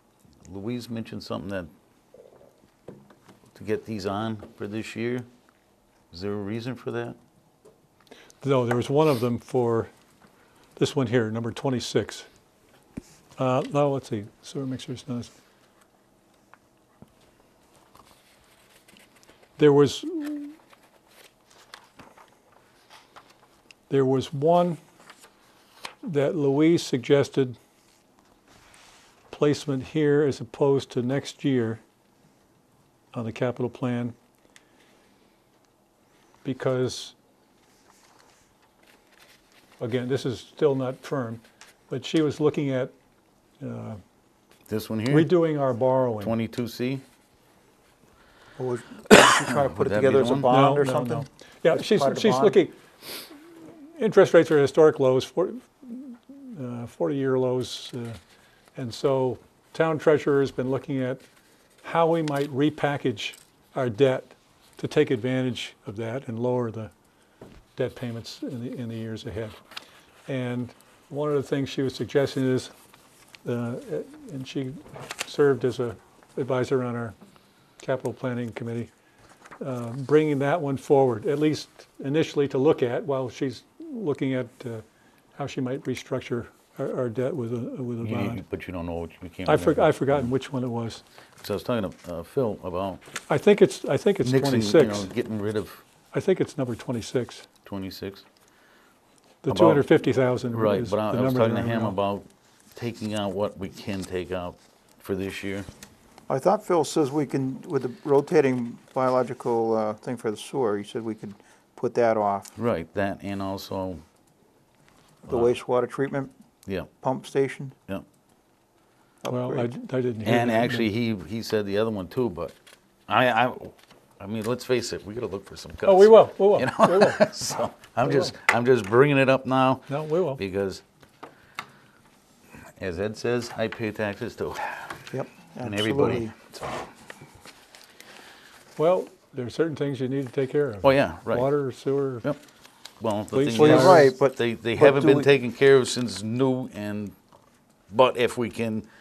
Louise mentioned something that to get these on for this year. Is there a reason for that? No, there was one of them for this one here, number 26. Uh, no, let's see, sewer mixers, no. it's- There was, there was one that Louise suggested placement here as opposed to next year on the capital plan because again, this is still not firm, but she was looking at This one Mm. here, redoing our borrowing. 22C. Or was was she trying to Would put that it be together the as a one? bond No, or no, no. something? Yeah, It's she's, part of the she's bond? looking, interest rates are at historic lows, 40, uh, 40-year lows. uh, And so town treasurer's been looking at how we might repackage our debt to take advantage of that and lower the debt payments in the, in the years ahead. And one of the things she was suggesting is, uh, and she served as a advisor on our capital planning committee, uh, bringing that one forward, at least initially to look at, while she's looking at uh, how she might restructure our our debt with a, with a You bond. need, but you don't know what you can't. I forg remember. I've forgotten which one it was. So I was talking to uh, Phil about I think it's, I think it's nixing, you 26. know, getting rid of I think it's number 26. 26. The About- 250,000 Right, is the but I, number. I was talking that to I him know. about taking out what we can take out for this year. I thought Phil says we can, with the rotating biological uh, thing for the sewer, he said we could put that off. Right, that and also, The wastewater treatment yeah, pump station yeah. Well, I, I upgrade. didn't hear. And that. actually, he, he said the other one too, but I, I, I mean, let's face it, we gotta look for some cuts. Oh, we will, we will, You we will. know, so, I'm just, I'm just bringing it up now No, we will. because as Ed says, I pay taxes too. Yep, And everybody. absolutely. Well, there are certain things you need to take care of. Oh, yeah, right. Water, sewer. Yep. Well, the Police thing Well, you're is, right, but- They, they but haven't do been we- taken care of since new and, but if we can,